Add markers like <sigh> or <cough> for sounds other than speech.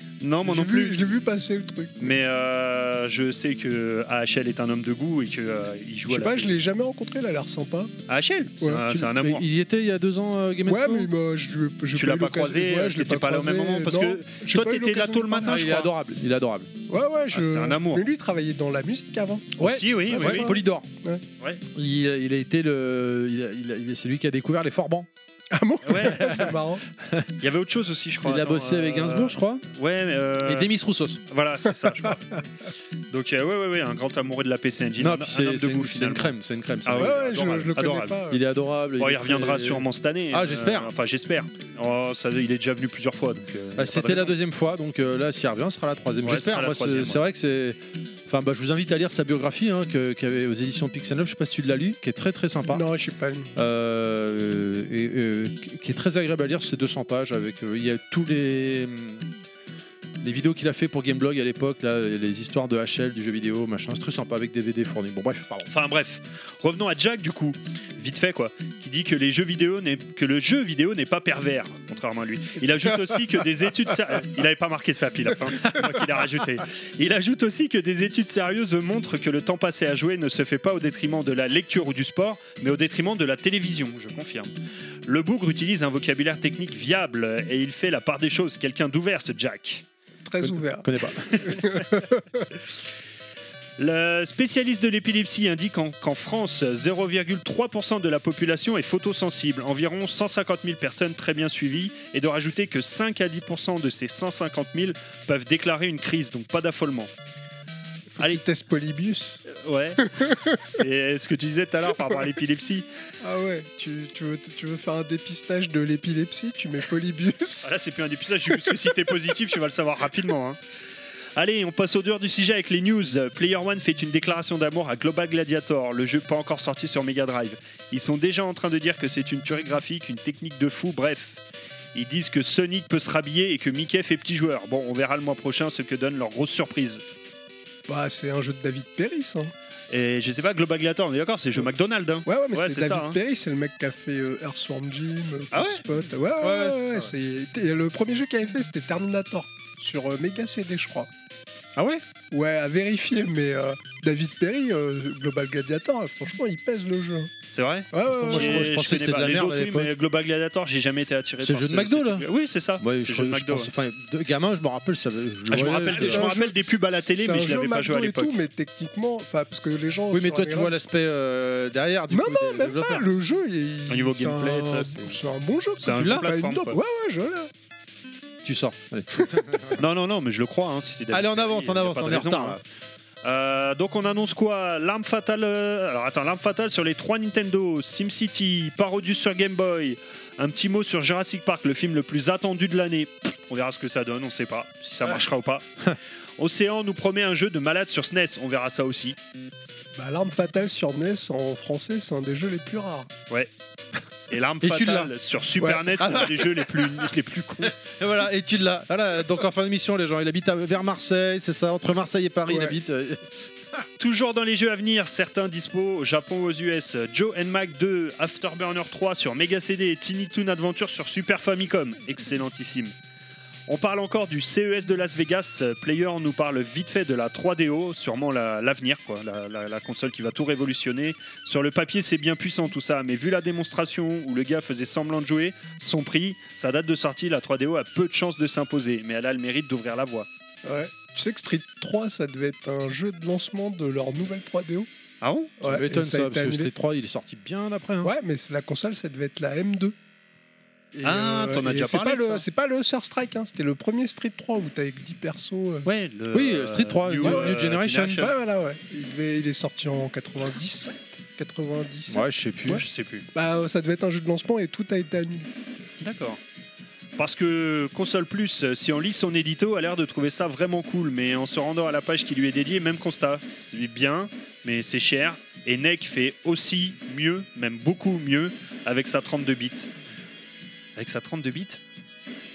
Non, moi J'ai non vu- plus. Je l'ai vu passer le truc. Mais euh, je sais que AHL est un homme de goût et qu'il il joue Je sais à la- pas, je l'ai jamais rencontré, il a l'air sympa. AHL, c'est Ouais, un, tu- c'est un amour. Il y était il y a deux ans, euh, Game Ouais, Co mais bah, je, je Tu l'as pas croisé, ouais, euh, je l'ai t'étais pas là au même croisé, moment, parce non. que J'ai toi, pas eu t'étais là l'occasion tôt le de parler. matin, Ah, je il est crois. adorable, il est adorable. Ouais, ouais, je... Ah, c'est un amour. Mais lui, il travaillait dans la musique avant. Ouais, Aussi, oui, oui, ouais, oui. ça. Polydor. Ouais. Ouais. Il, a- il a été le. il a- il a- il a- c'est lui qui a découvert les forbans. Ah <laughs> bon Ouais. C'est marrant. Il y avait autre chose aussi, je crois. Il a bossé avec Gainsbourg, je crois. crois. Ouais, mais euh, Et Demis Roussos. voilà, c'est ça, je crois. Donc, euh, ouais, ouais, ouais, un grand amoureux de la PC Engine. un, Non, un puis c'est homme c'est de goût, une, c'est une finalement. crème, c'est une crème. c'est Ah une Ouais, crème. ouais, je, adorable, je le connais adorable. pas. ouais. Il est adorable. Bon, il est reviendra très- sûrement cette année. Ah, j'espère. Euh, Enfin, j'espère. Oh, ça, il est déjà venu plusieurs fois. donc, euh, y a pas Bah, de C'était la raison. deuxième fois, donc euh, là, s'il revient, ce sera la troisième. Ouais, ce J'espère. sera la moi, C'est troisième, c'est ouais. vrai que c'est. Enfin, bah, je vous invite à lire sa biographie hein, que- qu'il y avait aux éditions Pixel 9. Je sais pas si tu l'as lu, qui est très très sympa. Non, je suis pas lui. Euh, et, euh, qui est très agréable à lire. C'est 200 pages avec. euh, Il y a tous les. Les vidéos qu'il a fait pour Gameblog à l'époque, là, les histoires de HL, du jeu vidéo, machin, c'est très sympa avec DVD fournis. Bon, bref, pardon. Enfin bref, revenons à Jack du coup, vite fait quoi, qui dit que les jeux vidéo n'est- que le jeu vidéo n'est pas pervers, contrairement à lui. Il ajoute aussi que des études ser- euh, il avait pas marqué ça pile, hein, c'est moi qui l'ai rajouté. Il ajoute aussi que des études sérieuses montrent que le temps passé à jouer ne se fait pas au détriment de la lecture ou du sport, mais au détriment de la télévision, je confirme. Le bougre utilise un vocabulaire technique viable et il fait la part des choses, quelqu'un d'ouvert ce Jack. Très ouvert. Je connais pas. <laughs> Le spécialiste de l'épilepsie indique en- qu'en France, 0,3% de la population est photosensible, environ 150 000 personnes très bien suivies, et de rajouter que 5 à 10% de ces 150 000 peuvent déclarer une crise, donc pas d'affolement. Faut Allez. qu'il teste Polybius. Ouais, <laughs> c'est ce que tu disais tout à l'heure par rapport à l'épilepsie. Ah ouais, tu, tu veux, tu veux faire un dépistage de l'épilepsie, tu mets Polybius. Ah, <laughs> là, c'est plus un dépistage, parce que si t'es positif, tu vas le savoir rapidement. hein. Allez, on passe au dur du sujet avec les news. Player One fait une déclaration d'amour à Global Gladiator, le jeu pas encore sorti sur Mega Drive. Ils sont déjà en train de dire que c'est une tuerie graphique, une technique de fou, bref. Ils disent que Sonic peut se rhabiller et que Mickey fait petit joueur. Bon, on verra le mois prochain ce que donne leur grosse surprise. Bah, c'est un jeu de David Perry, ça. Et je sais pas, Global Gladiator, on est d'accord, c'est le jeu McDonald's. hein. Ouais, ouais, mais Ouais, c'est c'est David ça, hein. Perry, c'est le mec qui a fait euh, Earthworm Jim, euh, Ah ouais Spot. Ouais, ouais, ouais. ouais, ouais, c'est c'est- et Le premier jeu qu'il avait fait, c'était Terminator, sur euh, Mega CD, je crois. Ah ouais Ouais, à vérifier, mais euh, David Perry, euh, Global Gladiator, euh, franchement, il pèse le jeu. C'est vrai Ouais, ouais, Attends, moi, ouais. Euh, je- J'ai- pensais que connais c'était de pas. la Les merde autres, à oui, l'époque. mais Global Gladiator, j'ai jamais été attiré C'est par le jeu de ce- McDo, ce là truc. Oui, c'est ça. Ouais, C'est je, le jeu de je McDo. pense- ouais. enfin, de- gamin, je me rappelle, ça. Ah, je me ouais, rappelle, de- je me rappelle des pubs à la télé, C'est mais un je jeu l'avais pas joué à McDo et l'époque. tout, mais techniquement, enfin, parce que les gens. Oui, mais sur toi, tu Instagram, vois l'aspect euh, derrière du Non, coup, non, des même développeurs. pas. Le jeu, il. Au niveau c'est gameplay, ça, un- c'est- c'est un bon jeu. C'est un quoi. jeu l'as plateforme, Bah, une dope. quoi. Ouais, ouais, je l'ai. Tu sors. Allez, Non, non, non, mais je le crois. hein, si c'est David Allez, on Perry, avance, y a on pas avance, de on est en raison, retard. hein. là. Euh, donc on annonce quoi L'arme fatale. euh, Alors attends, l'arme fatale sur les trois Nintendo, SimCity, Parodius sur Game Boy. Un petit mot sur Jurassic Park, le film le plus attendu de l'année. Pff, On verra ce que ça donne, on sait pas si ça <laughs> marchera ou pas. Océan nous promet un jeu de malade sur SNES, on verra ça aussi. Bah, L'arme fatale sur NES en français, c'est un des jeux les plus rares. Et l'arme Et tu Ah, fatale sur Super Ouais. NES, c'est un des jeux les plus, les <laughs> plus cons. Et voilà, et tu l'as. Voilà, donc en fin d'émission, les gens, il habite à- vers Marseille, c'est ça, entre Marseille et Paris, il Ouais. habite. euh, Toujours dans les jeux à venir, certains dispo au Japon aux US, Joe and Mac 2, Afterburner 3 sur Mega CD et Tiny Toon Adventure sur Super Famicom, excellentissime. On parle encore du CES de Las Vegas, Euh, Player nous parle vite fait de la 3DO, sûrement la- l'avenir, quoi, la, la- la console qui va tout révolutionner. Sur le papier c'est bien puissant tout ça, mais vu la démonstration où le gars faisait semblant de jouer, son prix, sa date de sortie, la 3DO a peu de chances de s'imposer, mais elle a le mérite d'ouvrir la voie. Ouais. Tu sais que Street 3, ça devait être un jeu de lancement de leur nouvelle 3DO. Ah bon ça Ouais, m'étonne et ça ça, a été parce que annulé. Street 3, il est sorti bien après. hein. Ouais, mais c'est- la console, ça devait être la M2. Et, euh, Ah, t'en as et déjà c'est parlé pas de le- ça. C'est pas le Sur Strike, hein, c'était le premier Street 3 où t'avais que 10 persos. euh. Ouais, le- Oui, euh, Street 3, New- New Generation. Bah Ouais, voilà, ouais. Il, devait- il est sorti en 97. 97. Ouais, je sais plus. Puis je sais plus. Bah, euh, ça devait être un jeu de lancement et tout a été annulé. D'accord. Parce que Console Plus, euh, si on lit son édito, a l'air de trouver ça vraiment cool, mais en se rendant à la page qui lui est dédiée, même constat. C'est bien, mais c'est cher. Et NEC fait aussi mieux, même beaucoup mieux, avec sa 32 bits. Avec sa 32 bits